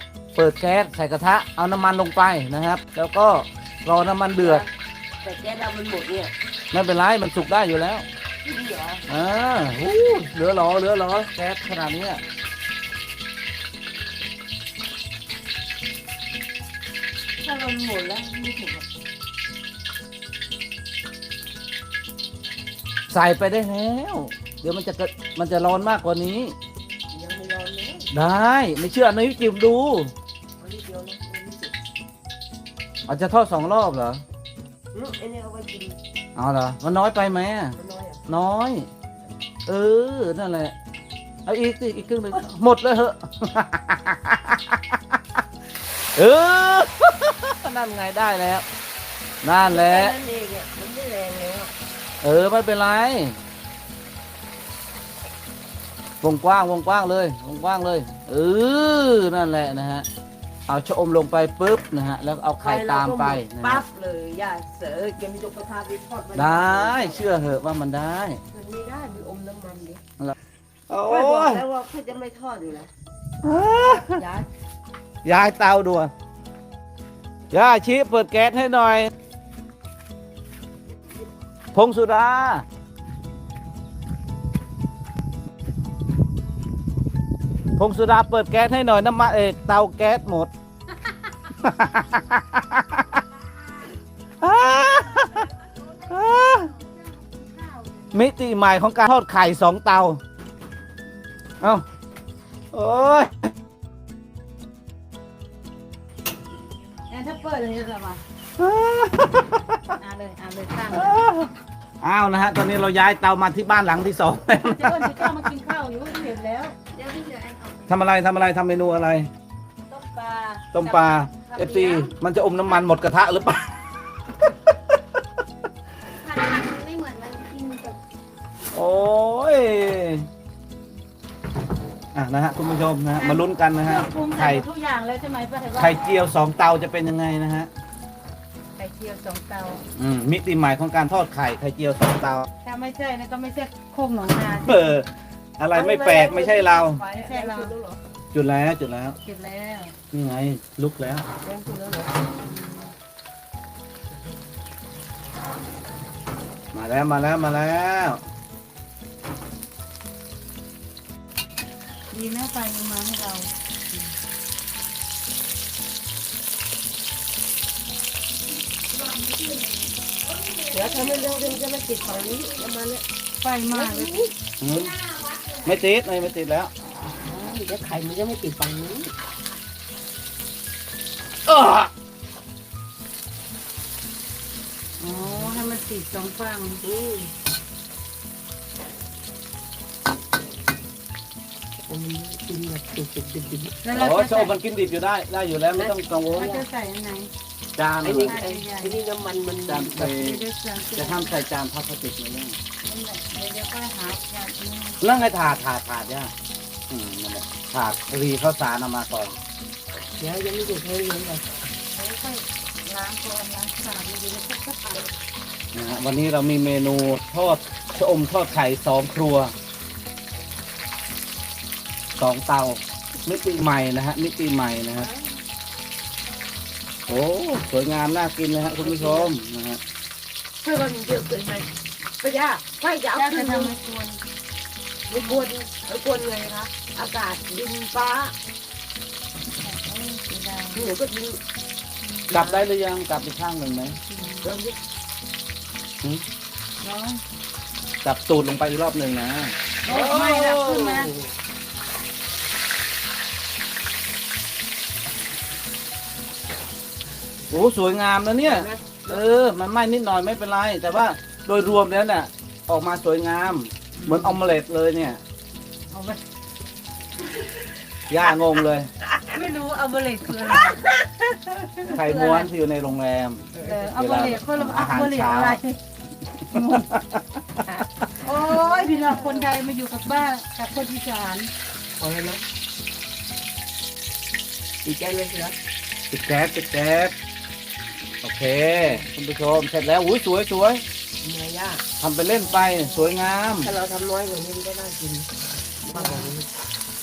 เปิดแก๊สใส่กระทะเอาน้ำมันลงไปนะครับ แล้วก็รอน้ำมันเดือดแต่แก๊สเรามันหมดเนี่ยไม่เป็นไรมันสุกได้อยู่แล้วนี่เหรออ่าหูเหลือหรอเหลือหรอแก๊สขนาดเนี้ยถ้ามันหมดแล้วไม่ถูกหรอก ใส่ไปได้แล้ว เดี๋ยวมันจะเกิดมันจะร้อนมากกว่านี้ ยังไม่ร้อนเลยได้ไม่เชื่ออันนี้จิมดูเอานิดเดียวนะเอานิดเดียวอาจจะทอดสองรอบเหรออืมอันนี้เอาไว้กินเอาเหรอมันน้อยไปไหมอะมันน้อยอะน้อย เออนั่นแหละเอาอีกสิอีกครึ่งหนึ่งหมดเลยเหอะ เออ นั่นไงได้แล้วนั่นแหละแค่นั้นเองอะมันไม่แรงแล้วอะ เออไม่เป็นไร วงกว้างวงกว้างเลยวงกว้างเลย เออ นั่นแหละนะฮะ เอาชะอมลงไปปุ๊บนะฮะ แล้วเอาไข่ตามไปนะปั๊ฮะบเลยย่าเสือเกมยกกระทะไปทอดมันได้เชื่อเหอะว่ามันได้ มันไม่ได้มันอมน้ำมันดิโอ้ไม่บอกยแล้วว่าเขาจะไม่ทอดอยู่แล้วย้ายย้ายเตาด่วนย่าชี้เปิดแก๊สให้หน่อย พงสุดาพงสุดาเปิดแก๊สให้หน่อยน้ำมันเอกเตาแก๊สหมด มิติใหม่ของการทอดไข่สองเตา เอ้า โอ้ยแอนถ้าเปิดเลยจะมาอ่าน เลยอ่านเลยตั้งอ้าวนะฮะตอนนี้เราย้ายเตามาที่บ้านหลังที่สองเจ้าจะเข้ามากินข้าวอยู่เห็นแล้วเดี๋ยวพี่เสือแอนออกทำอะไรทำอะไรทำเมนูอะไร ต้มปลาต้มปลากับเอฟซีมันจะอมน้ำมันหมดกระทะหรือเปล่าผัดผักมันไม่เหมือนมันกินกับโอ้ยอะนะฮะคุณผู้ชมนะฮะมาลุ้นกันนะเครื่ฮะองปรุงใส่ไข่หมดทุกอย่างแล้วใช่ไหมป้าไทยว่าไข่เจียวสองเตาจะเป็นยังไงนะฮะไข่เจียวสองเตา อืมมิติใหม่ของการทอดไข่ไข่เจียวสองเตาถ้าไม่ใช่นะก็ไม่ใช่โคกหนองนาเอออะไรไม่แปลกไม่ใช่เรา ไม่ใช่เราจุดแล้วจุดแล้ว เก็บแล้วนี่ไงลุกแล้ว เลี้ยงคุณแล้วเหรอมาแล้วมาแล้วมาแล้วดีนะไฟมันมาให้เรา เดี๋ยวทำให้เร็วเดี๋ยวจะมาติดฝั่งนี้ประมาณเนี้ยไฟมากเลยอืมไม่ติดไม่ไม่ติดแล้วเดี๋ยวไข่มันจะไม่ติดฝั่งนี้เอออ๋อให้มันติดสองฝั่งอืมผมกินแบบติดติดติดติดแล้วเราโอ้จะโชใส่ว์มันกินดิบอยู่ได้ ได้อยู่แล้วไม่ต้องกังวลเราจะใส่อันไหน จานไอ้เลนี่ยไอ้ไอ้นี่น้ำมันมันจานไปเดี๋ยวจะจะทำใส่จานพลาสติกเลยเนี่ยเดี๋ยวจะก็หาอย่างนี้แล้วไงถาดถาดถาดเนี่ยอืมนั่นแหละถาดรีข้าวสารเอามาก่อนเดี๋ยวยังไม่ติดเลยยังไงเดี๋ยวค่อยล้างก่อนล้างสะอาดดีๆแล้วก็ก็ทำนะฮะวันนี้เรามีเมนูทอดชะอมทอดไข่สองครัวสองเตามิติใหม่นะฮะมิติใหม่นะฮะ โอ้สวยงามน่ากินนะฮะคุณผู้ชมนะฮะเพื่อนมันเยอะเกินไปไปย่าไม่จะเอาย่าขึ้จะนทำให้ควรไม่ควรไม่ควรเลยคะอากาศดินฟ้าโอ้ยเสียดายหนูก็ดินกลับได้หรือยังกลับอีกข้างหนึ่งไหมเริ่มยึดร้อนกลับตูดลงไปอีกรอบหนึ่งนะโอ้ยไม่ละขึ้นมา โอ้สวยงามนะเนี่ย เออ มันไหม้นิดหน่อยไม่เป็นไร แต่ว่าโดยรวมแล้วเนี่ยออกมาสวยงาม เหมือนออมเล็ตเลยเนี่ยเอาไปย่างงเลย ไม่รู้เอาเบลเลตคืออะไรไข่ม้วนที่อยู่ในโรงแรม เออเอาเบลเลตคนละเอาเบลเลตอะไรงงโอ้ยพี่น้องคนไทยมาอยู่กับบ้านกับคนอีสานพอแล้วนะดีใจเลยเสือปิดแก๊สปิดแก๊ส โอเค คุณผู้ชมเสร็จแล้วอุ้ยสวยสวยเนื้อย่างทำไปเล่นไปสวยงาม ถ้าเราทำน้อยกว่านี้มันก็น่ากินมากกว่านี้